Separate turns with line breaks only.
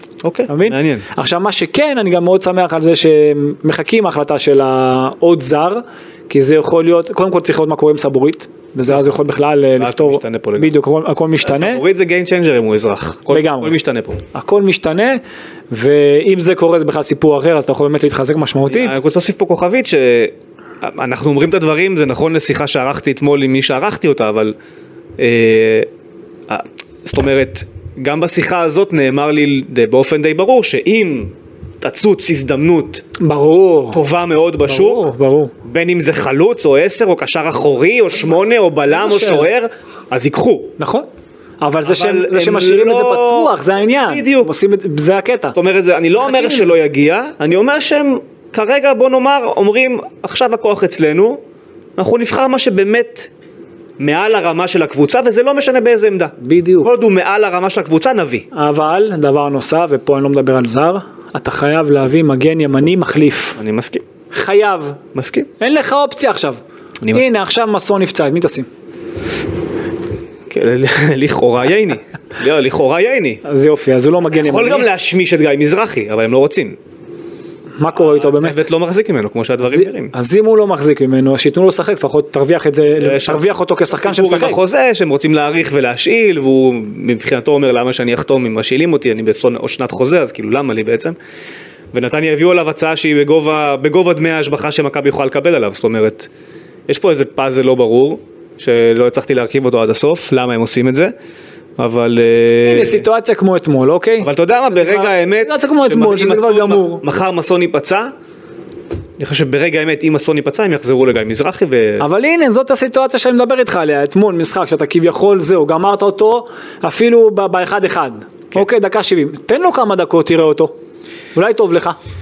אוקיי,
אתה מבין?
מעניין.
עכשיו מה שכן, אני גם מאוד שמח על זה שמחכים ההחלטה של העוד זר, כי זה יכול להיות, קודם כל צריך לראות מה קורה עם סבורית, וזה אז יכול בכלל אה,
ואז
לפתור,
משתנה פה לגמרי. אה,
בדיוק, הכל- הכל משתנה.
סבורית זה Game Changer אם הוא אזרח. הכל-
לגמרי.
הכל משתנה פה.
הכל משתנה, ואם זה קורה זה בכלל סיפור אחר, אז אתה יכול באמת להתחזק משמעותית.
אני רוצה להוסיף אה, פה כוכבית שאנחנו אומרים את הדברים, זה נכון לשיחה שערכתי אתמול עם מי שערכתי אותה, אבל אה, אה, זאת אומרת, גם בשיחה הזאת נאמר לי די- באופן די ברור שאם תצוץ הזדמנות
ברור.
טובה מאוד
ברור,
בשוק,
ברור.
בין אם זה חלוץ או עשר או קשר אחורי או שמונה או בלם או
איזה שאלה.
שוער, אז ייקחו.
נכון. אבל זה שהם
הם
זה שמשאירים את זה
לא-
פתוח, זה העניין.
בדיוק.
עושים את זה, זה הקטע.
זאת אומרת, זה- אני לא אומר
מחכים
שלא יגיע, אני אומר שהם כרגע, בוא נאמר, אומרים, עכשיו הכוח אצלנו, אנחנו נבחר מה שבאמת מעל הרמה של הקבוצה, וזה לא משנה באיזה עמדה.
בדיוק.
כל עוד הוא מעל הרמה של הקבוצה, נביא.
אבל, דבר נוסף, ופה אני לא מדבר על זר, אתה חייב להביא מגן ימני מחליף.
אני מסכים.
חייב.
מסכים.
אין לך אופציה עכשיו.
אני מסכים.
הנה, עכשיו מסון נפצע, את מי תשים?
כן, ל- לכאורה ייני. לא, לכאורה ייני.
אז יופי, אז הוא לא מגן
יכול
ימני.
גם להשמיש את גיא מזרחי, אבל הם לא רוצים.
מה קורה איתו באמת?
הצוות לא מחזיק ממנו, כמו שהדברים
אז-
נראים.
אז אם הוא לא מחזיק ממנו, אז שייתנו לו לשחק, לפחות תרוויח את זה,
יש שם
תרוויח אה, אותו כשחקן
סיפור
שמשחק.
עם החוזה שהם רוצים להאריך ולהשאיל והוא מבחינתו אומר למה שאני אחתום אם משאילים אותי אני בשנת חוזה אז כאילו למה לי בעצם. ונתניה הביאו עליו הצעה שהיא בגובה, בגובה דמי ההשבחה שמכבי יכולה לקבל עליו זאת אומרת יש פה איזה פאזל לא ברור שלא הצלחתי להרכיב אותו עד הסוף למה הם עושים את זה אבל אה,
הנה סיטואציה כמו אתמול, אוקיי?
אבל אתה יודע מה ברגע
כבר-
האמת
זה כמו
שמח-
אתמול,
אם
שזה כבר
מסון-
גמור.
מחר מסון ייפצע אני חושב שברגע האמת אם מסון ייפצע הם יחזרו לגיא מזרחי ו...
אבל הנה, זאת הסיטואציה שאני מדבר איתך עליה. אתמול משחק שאתה כביכול, זהו, גמרת אותו, אפילו ב- באחד-אחד.
כן.
אוקיי, דקה 70. תן לו כמה דקות, תראה אותו. אולי טוב לך,